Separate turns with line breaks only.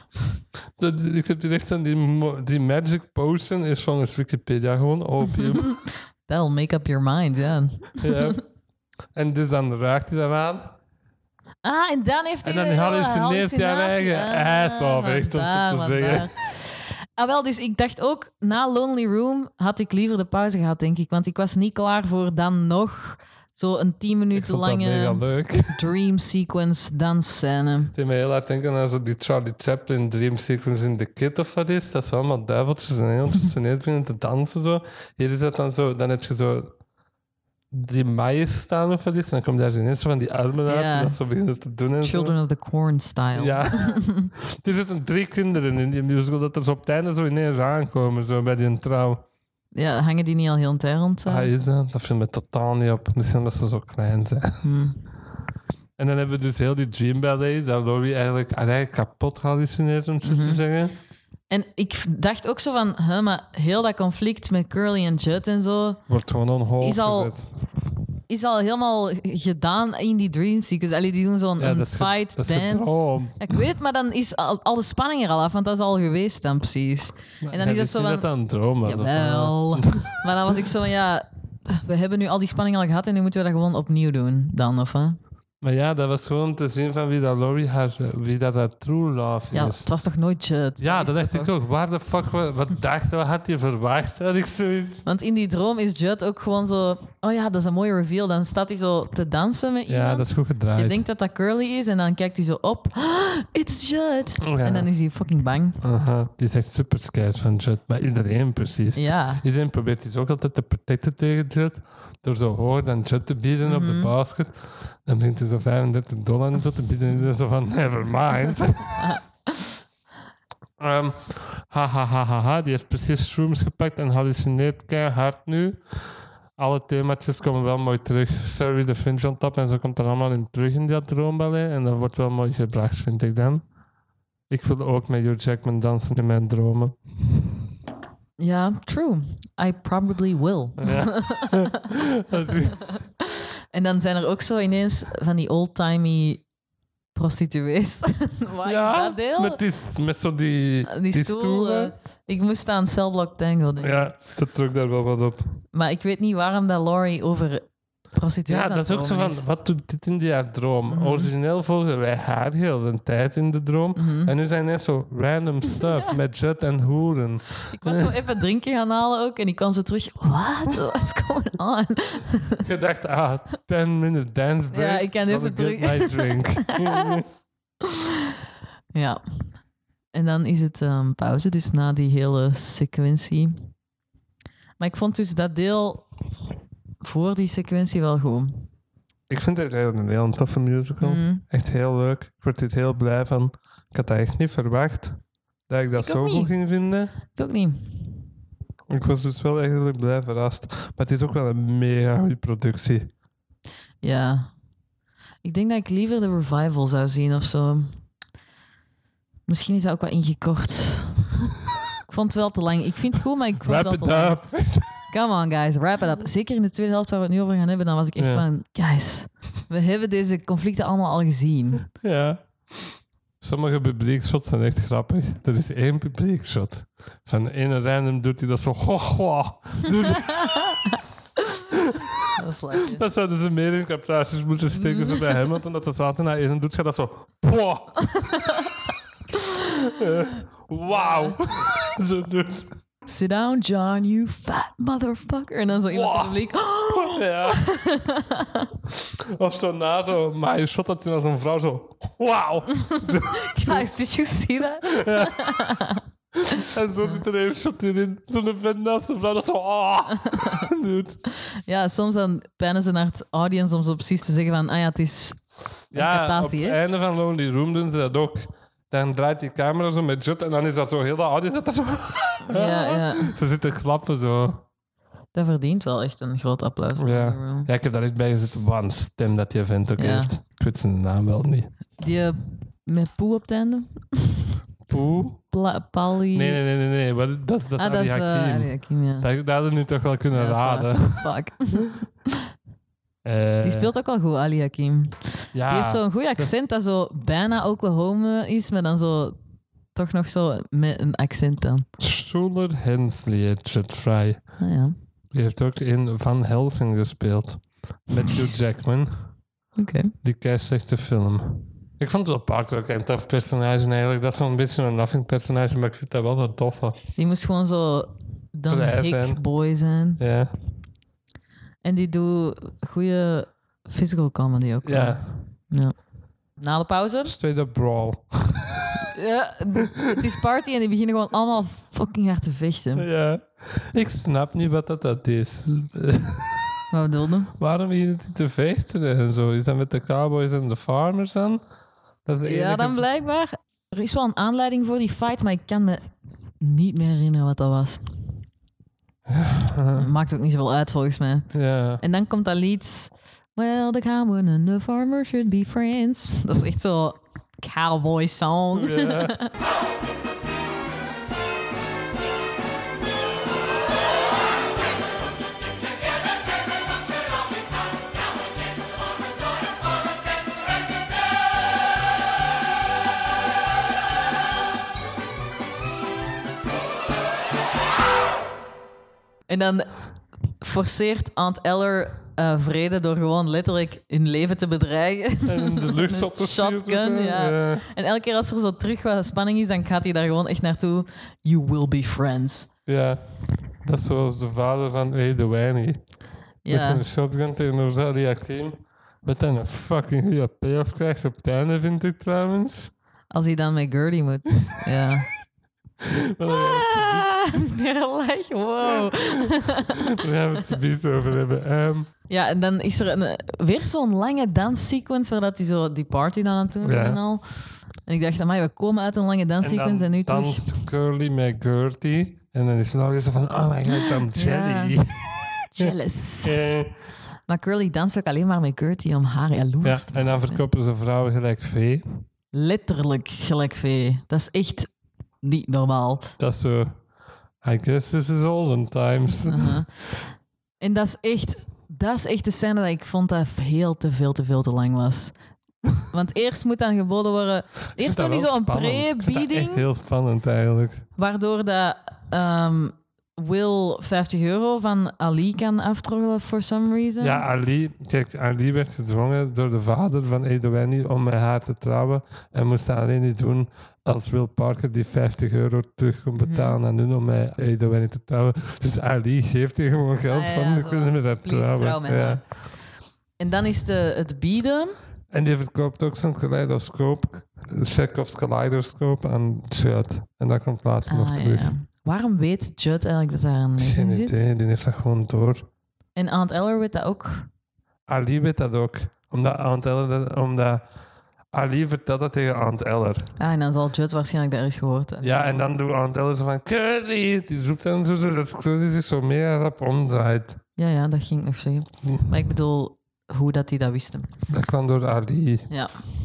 Dat- ik heb direct aan die, mo- die magic potion is volgens Wikipedia gewoon
Mhm.
opium.
That'll make up your mind, ja.
ja. En dus dan raakt hij daaraan.
Ah, en dan heeft hij
En dan
een hele
hallucineert hij haar
hallucinatie.
eigen
Ah,
ass off, echt, om zo te
vandaar,
zeggen.
vandaar. Ah, wel, dus ik dacht ook, na Lonely Room had ik liever de pauze gehad, denk ik. Want ik was niet klaar voor dan nog zo'n 10
Ik
minuten
vond dat mega
lange
leuk.
dream sequence dansscène.
Die me heel hard denken aan zo die Charlie Chaplin dream sequence in The Kid of wat is. Dat ze allemaal duiveltjes en engeltjes ineens beginnen te dansen. Zo. Hier is dat dan zo, dan heb je zo die maaien staan of wat is. En dan komt daar zo ineens zo van die armen uit
Ja.
en dat ze beginnen te doen en zo.
Children of the Corn style.
Ja. er zitten drie kinderen in die musical dat er zo op het einde zo ineens aankomen, zo bij die trouw.
Ja, hangen die niet al heel een tijd rond? eh?
Ah, is dat? Dat viel me totaal niet op. Misschien omdat ze zo klein zijn.
Hmm.
En dan hebben we dus heel die Dream Ballet, dat Laurie eigenlijk, haar eigen kapot hallucineert, om het zo
Mhm.
te zeggen.
En ik v- dacht ook zo van, huh, maar heel dat conflict met Curly en Judd en zo
Wordt gewoon on hold
Is al-
gezet.
is al helemaal g- gedaan in die dream sequence. Allee, die doen zo'n
Ja,
een
dat is ge-
fight,
dat is
dance.
gedroomd.
Ja, ik weet het, maar dan is al, al de spanning er al af, want dat is al geweest dan precies. en dan
Hij
is het
wist
zo
niet
van,
dat dat een droom was. of wat.
Jawel. maar dan was ik zo van, ja, we hebben nu al die spanning al gehad en nu moeten we dat gewoon opnieuw doen dan, of hè?
Maar ja, dat was gewoon te zien van wie dat Laurie haar, wie dat haar true love
Ja,
is.
het was toch nooit Judd?
Ja, dat dacht ik ook. Waar de fuck, wa- wat dacht wat had hij verwacht? Had ik zoiets.
Want in die droom is Judd ook gewoon zo, oh ja, dat is een mooie reveal. Dan staat hij zo te dansen met iemand.
Ja, dat is goed gedraaid.
Je denkt dat dat Curly is en dan kijkt hij zo op. Ah, it's Judd.
Ja.
En dan is hij fucking bang.
Aha, die is echt super scared van Judd. Maar iedereen precies.
Ja.
Iedereen probeert zich ook altijd te protecten tegen Judd. Door zo hoog dan Judd te bieden op de basket. Dan begint hij zo 35 dollar en zo te bieden. En iedereen zo van, never mind. Ehm, ha, ha, ha, ha, ha. Die heeft precies shrooms gepakt en hallucineert keihard nu. Alle themaatjes komen wel mooi terug. Sorry, de Finch on top. En zo komt er allemaal in terug in dat droomballet. En dat wordt wel mooi gebracht, vind ik dan. Ik wil ook met Hugh Jackman dansen in mijn dromen.
Ja, true. I probably will. En dan zijn er ook zo ineens van die old-timey prostituees. Waar ja, dat deel? Ah,
met, die, met zo die,
die, eh. stoelen. Ik moest aan Cellblock Tango denken.
Ja, dat trok daar wel wat op.
Maar ik weet niet waarom dat Laurie over prostituees
Ja,
aan
dat is
het
ook zo
komen
van,
is.
wat doet dit in die haar droom?
Mhm.
Origineel volgen wij haar heel de tijd in de droom.
Mhm.
En nu zijn net zo random stuff met Jut en hoeren.
Ik was zo even drinken gaan halen ook en ik kwam zo terug. What? What's going on?
Je dacht, ah, 10 minute dance break.
Ja, ik kan
I'll
even
get
terug-
my drink.
Ja. En dan is het ehm, pauze, dus na die hele sequentie. Maar ik vond dus dat deel voor die sequentie wel goed.
ik vind het echt een heel toffe musical.
Mm.
Echt heel leuk. Ik word hier heel blij van. Ik had dat echt niet verwacht. Dat ik dat
Ik ook
zo
niet.
goed ging vinden.
Ik ook niet.
Ik was dus wel echt heel blij verrast. Maar het is ook wel een mega goede productie.
Ja. Ik denk dat ik liever de revival zou zien of zo. Misschien is dat ook wel ingekort. ik vond het wel te lang. Ik vind het goed, maar ik vond het
Wrap
wel te
it
lang.
up.
Come on, guys, wrap it up. Zeker in de tweede helft waar we het nu over gaan hebben, dan was ik echt
Ja.
van... Guys, we hebben deze conflicten allemaal al gezien.
Ja. Sommige publiekshots zijn echt grappig. Er is één publiekshot. Van ene random doet hij dat zo. Ho, ho. Doet-
Dat is leuk.
dat zouden ze meer in captages moeten steken. Zo bij Hamilton, dat de zaten naar één doet, gaat dat zo. Ho. Eh, Wauw. zo doet.
Sit down, John, you fat motherfucker. En dan zo iemand in
Wow.
het publiek. "Oh,
Ja. Of zo na zo. Maar je shot dat hij als een vrouw zo. Wauw.
Guys, did you see that?
En zo zit er een shot in. Zo'n vent naast zijn vrouw dat zo... Ah, doet.
Ja, soms dan pennen ze naar het audience om zo precies te zeggen van... Ah ja, het is...
Ja, op het
Interpretatie, hè?
einde van Lonely Room doen ze dat ook. Dan draait die camera zo met Jut en dan is dat zo heel dat audience. Dat er zo,
Ja, ja.
ze zitten klappen zo.
Dat verdient wel echt een groot applaus.
Ja. ja, ik heb daar echt bij gezet. Wat een stem dat die vent ook
Ja.
heeft. Ik weet zijn naam wel niet.
Die eh, met poe op het einde.
Poe?
Pla- Pali...
Nee, nee, nee, nee. nee. Wat, dat, is- dat is
Ah,
ah,
dat is eh,
Hakim.
Ali Hakim, ja.
Dat, dat hadden we nu toch wel kunnen
Ja, dat is
raden.
waar. Fuck.
Eh, Ah.
Die speelt ook wel goed, Ali Hakim.
ja.
Die heeft zo'n goed accent dat zo bijna Oklahoma is, maar dan zo toch nog zo met een accent dan.
Schuler Hensley heet Jut Fry.
Ah, ja. Oké.
Die heeft ook in Van Helsing gespeeld. Met Hugh Jackman. Die keislechte film. Ik vond het wel Parker ook een tof personage eigenlijk. Dat is zo'n beetje een laughing personage, maar ik vind dat wel een toffe.
Die moest gewoon zo dan
Blij
hick
zijn.
boy zijn.
Ja.
En die doet goede physical comedy ook. wel.
Ja.
Ja. Na de pauze.
Straight up brawl.
Ja, het is party en die beginnen gewoon allemaal fucking hard te vechten.
Ja. Ik snap niet wat dat, dat is.
Wat bedoelde? hem?
Waarom hier niet te vechten en zo? Is dat met de cowboys en de farmers dan? Dat is de
Ja,
enige-
dan blijkbaar. Er is wel een aanleiding voor die fight, maar ik kan me niet meer herinneren wat dat was. Maakt ook niet zoveel uit volgens mij.
Ja.
En dan komt dat lied. Well, the cowboy and the farmer should be friends. Dat is echt zo'n cowboy song. En dan forceert Aunt Eller eh, vrede door gewoon letterlijk hun leven te bedreigen.
En in de lucht op te
Met shotgun,
schieten,
ja.
ja.
En elke keer als er zo terug wat spanning is, dan gaat hij daar gewoon echt naartoe. You will be friends.
Ja. Dat is zoals de vader van hey, de Wijnie. Met
Ja,
zijn shotgun tegenover Zadia Kim. Wat dan een fucking goede payoff krijgt op het einde, vind ik trouwens.
als hij dan met Gertie moet. ja.
Maar daar gaan we het-
Ah, ja, lach, wow.
daar gaan we het niet over hebben. Ehm,
Ja, en dan is er een, eh, weer zo'n lange danssequence waar dat die, zo die party dan aan het doen
Ja.
zijn en al. En ik dacht, amai, we komen uit een lange
dan
danssequence en, nu terug.
danst Curly met Gertie. En dan is het nou weer zo van, oh my god, I'm
Ja.
jelly.
Jealous.
Eh,
Maar Curly danst ook alleen maar met Gertie om haar jaloers
ja,
te
en dan
maken.
verkopen ze vrouwen gelijk vee.
Letterlijk gelijk vee. Dat is echt niet normaal.
Dat is zo, I guess this is olden times.
Uh-huh. En dat is echt... Dat is echt de scène dat ik vond dat heel te veel, te veel te lang was. Want eerst moet dan geboden worden... Eerst
Dat
doen die
wel
zo'n
spannend. Ik vind dat
pre-bieding.
echt heel spannend eigenlijk.
Waardoor dat ehm, Will 50 euro van Ali kan aftroggelen for some reason.
Ja, Ali, kijk, Ali werd gedwongen door de vader van Edouani om met haar te trouwen. En moest dat alleen niet doen als Will Parker die 50 euro terug
Mhm.
kon betalen aan hun om met Edouani te trouwen. Dus Ali geeft hier gewoon geld
Ah, ja,
van, ik
zo,
wil met haar
please,
trouwen.
trouw met
Ja.
haar. En dan is de, het bieden.
En die verkoopt ook zo'n kaleidoscoop, Chekhov's kaleidoscoop aan Judd. En dat komt later nog
Ah,
terug.
ja. Waarom weet Judd eigenlijk dat daar een les
Geen
in zit?
idee, die heeft dat gewoon door.
En Aunt Eller weet dat ook.
Ali weet dat ook, omdat, Aunt Eller, omdat Ali vertelt dat tegen Aunt Eller.
Ah, en dan zal Judd waarschijnlijk daar eens gehoord hebben.
Ja, en dan doet Aunt Ellen zo van Curly. Die roept dan zo dat Curly zich zo meer rap omdraait.
ja, ja, dat ging ik nog zeggen. Maar ik bedoel, hoe dat hij dat wist. hem.
Dat kwam door Ali.
Ja.